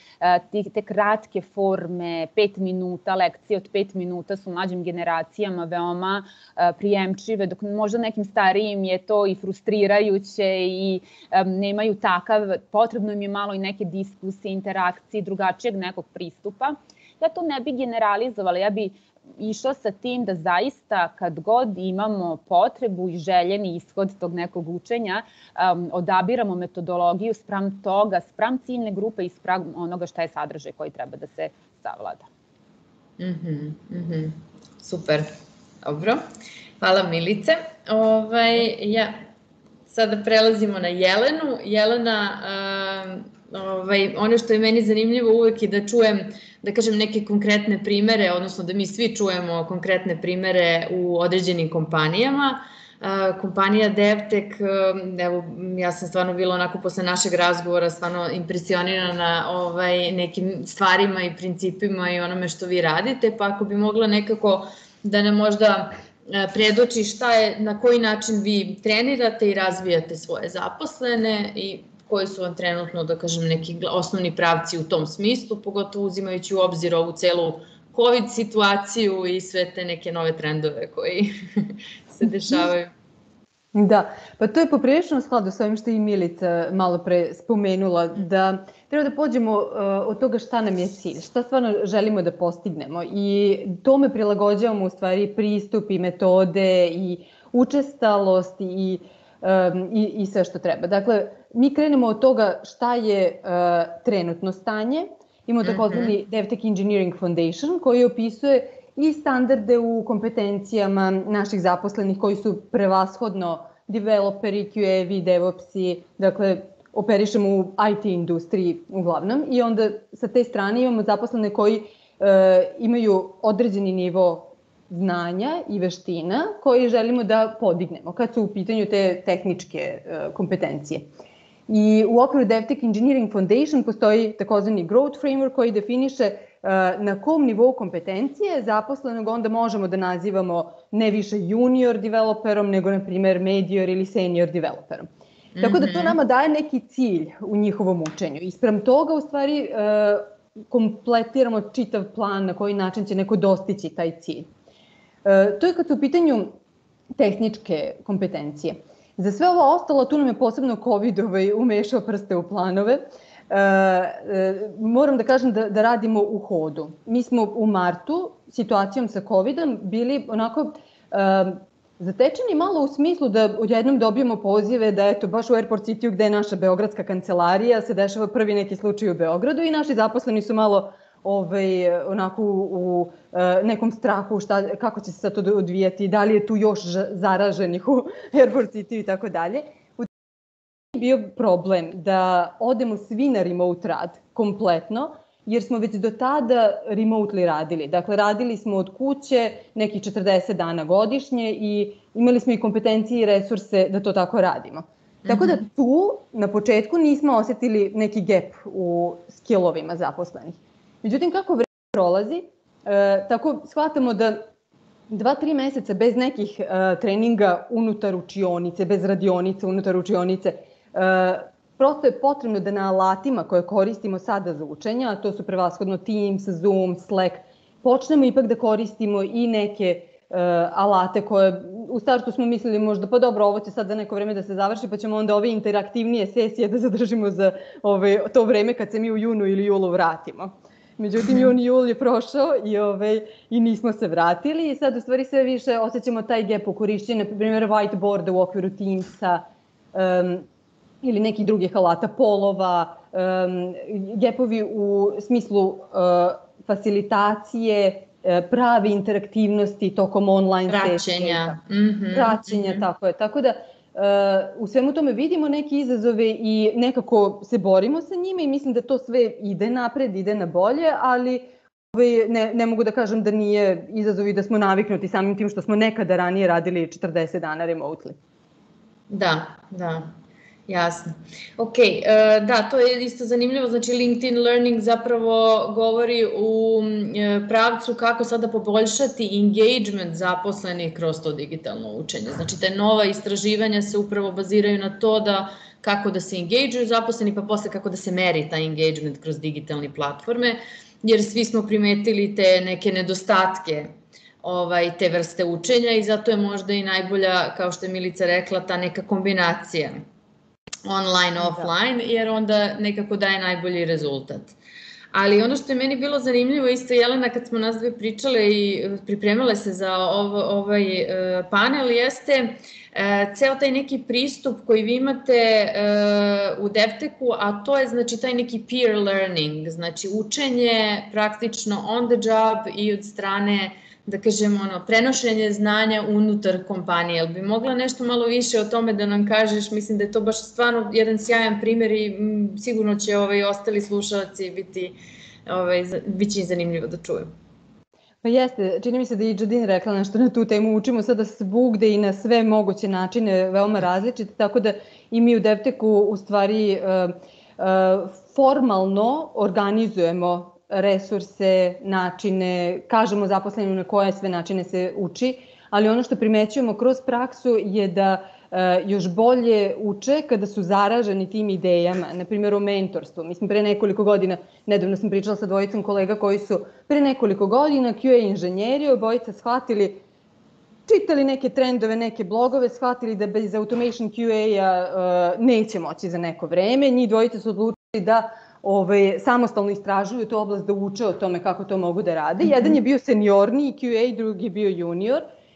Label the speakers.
Speaker 1: te, te kratke forme, pet minuta, lekcije od pet minuta su mlađim generacijama veoma prijemčive, dok možda nekim starijim je to i frustrirajuće i nemaju takav, potrebno im je malo i neke diskusije, interakcije, drugačijeg nekog pristupa. Ja to ne bi generalizovala, ja bi išla sa tim da zaista kad god imamo potrebu i željeni ishod tog nekog učenja, um, odabiramo metodologiju sprem toga, sprem ciljne grupe i sprem onoga šta je sadržaj koji treba da se savlada.
Speaker 2: Mm -hmm, mm -hmm. Super, dobro. Hvala Milice. Ovaj, ja, sada prelazimo na Jelenu. Jelena, um, ovaj, ono što je meni zanimljivo uvek je da čujem, da kažem, neke konkretne primere, odnosno da mi svi čujemo konkretne primere u određenim kompanijama. Kompanija DevTech, uh, evo, ja sam stvarno bila onako posle našeg razgovora stvarno impresionirana ovaj, nekim stvarima i principima i onome što vi radite, pa ako bi mogla nekako da nam možda predoči šta je, na koji način vi trenirate i razvijate svoje zaposlene i koji su vam trenutno, da kažem, neki osnovni pravci u tom smislu, pogotovo uzimajući u obzir ovu celu COVID situaciju i sve te neke nove trendove koji se dešavaju.
Speaker 3: Da, pa to je poprilično skladu sa ovim što je Milica malo pre spomenula, da treba da pođemo uh, od toga šta nam je cilj, šta stvarno želimo da postignemo i tome prilagođavamo u stvari pristup i metode i učestalost i, um, i, i sve što treba. Dakle, mi krenemo od toga šta je uh, trenutno stanje. Imamo mhm. takozvani mm -hmm. DevTech Engineering Foundation koji opisuje i standarde u kompetencijama naših zaposlenih koji su prevashodno developeri, QA-vi, DevOpsi, dakle operišemo u IT industriji uglavnom i onda sa te strane imamo zaposlene koji uh, imaju određeni nivo znanja i veština koje želimo da podignemo kad su u pitanju te tehničke uh, kompetencije. I u okviru DevTech Engineering Foundation postoji takozvani Growth Framework koji definiše e, na kom nivou kompetencije zaposlenog onda možemo da nazivamo ne više junior developerom, nego na primer medior ili senior developerom. Mm -hmm. Tako da to mhm. nama daje neki cilj u njihovom učenju. I sprem toga u stvari e, kompletiramo čitav plan na koji način će neko dostići taj cilj. E, to je kad su u pitanju tehničke kompetencije. Za sve ovo ostalo, tu nam je posebno COVID ovaj, umešao prste u planove. E, e, moram da kažem da, da radimo u hodu. Mi smo u martu situacijom sa COVID-om bili onako e, zatečeni malo u smislu da odjednom dobijemo pozive da eto baš u Airport City gde je naša beogradska kancelarija se dešava prvi neki slučaj u Beogradu i naši zaposleni su malo ovaj, onako u, u e, nekom strahu šta, kako će se sad to odvijati, da li je tu još zaraženih u Airport City i tako dalje. U bio problem da odemo svi na remote rad kompletno, jer smo već do tada remotely radili. Dakle, radili smo od kuće nekih 40 dana godišnje i imali smo i kompetencije i resurse da to tako radimo. Tako da mhm. tu na početku nismo osetili neki gap u skillovima zaposlenih. Međutim, kako vreme prolazi, e, tako shvatamo da dva, tri meseca bez nekih e, treninga unutar učionice, bez radionice unutar učionice, e, prosto je potrebno da na alatima koje koristimo sada za učenje, a to su prevashodno Teams, Zoom, Slack, počnemo ipak da koristimo i neke uh, alate koje u startu smo mislili možda pa dobro ovo će sad neko vreme da se završi pa ćemo onda ove interaktivnije sesije da zadržimo za ove, to vreme kad se mi u junu ili julu vratimo. Međutim, jun i jul je prošao i, ovaj, i nismo se vratili i sad u stvari sve više osjećamo taj gap u korišćenju, na primjer whiteboarda u okviru Teamsa um, ili nekih drugih alata, polova, um, gapovi u smislu uh, facilitacije, E, prave interaktivnosti tokom online
Speaker 2: praćenja. Mm -hmm.
Speaker 3: Praćenja, mm -hmm. tako je. Tako da u svemu tome vidimo neke izazove i nekako se borimo sa njima i mislim da to sve ide napred, ide na bolje, ali ovaj, ne, ne mogu da kažem da nije izazov i da smo naviknuti samim tim što smo nekada ranije radili 40 dana remotely.
Speaker 2: Da, da. Jasno. Ok, e, da, to je isto zanimljivo. Znači, LinkedIn Learning zapravo govori u e, pravcu kako sada poboljšati engagement zaposlenih kroz to digitalno učenje. Znači, te nova istraživanja se upravo baziraju na to da kako da se engageuju zaposleni, pa posle kako da se meri taj engagement kroz digitalne platforme, jer svi smo primetili te neke nedostatke ovaj, te vrste učenja i zato je možda i najbolja, kao što je Milica rekla, ta neka kombinacija online, da. offline, jer onda nekako daje najbolji rezultat. Ali ono što je meni bilo zanimljivo isto Jelena kad smo nas dve pričale i e, pripremale se za ovo, ovaj e, panel jeste e, ceo taj neki pristup koji vi imate u DevTechu, a to je znači taj neki peer learning, znači učenje praktično on the job i od strane da kažem, ono, prenošenje znanja unutar kompanije. Jel bi mogla nešto malo više o tome da nam kažeš? Mislim da je to baš stvarno jedan sjajan primer i m, sigurno će ovaj, ostali slušalci biti, ovaj, bit će zanimljivo da čuju.
Speaker 3: Pa jeste, čini mi se da i Jadin rekla nešto na tu temu, učimo sada svugde i na sve moguće načine, veoma različite, tako da i mi u Devteku u stvari uh, uh, formalno organizujemo resurse, načine, kažemo zaposlenima na koje sve načine se uči, ali ono što primećujemo kroz praksu je da e, još bolje uče kada su zaraženi tim idejama, na primjer o mentorstvu. Mislim, pre nekoliko godina, nedavno sam pričala sa dvojicom kolega koji su pre nekoliko godina QA inženjeri, obojica shvatili čitali neke trendove, neke blogove, shvatili da bez automation QA-a uh, neće moći za neko vreme. Njih dvojica su odlučili da ovaj, samostalno istražuju tu oblast da uče o tome kako to mogu da rade. Mm -hmm. Jedan je bio seniorni QA, drugi je bio junior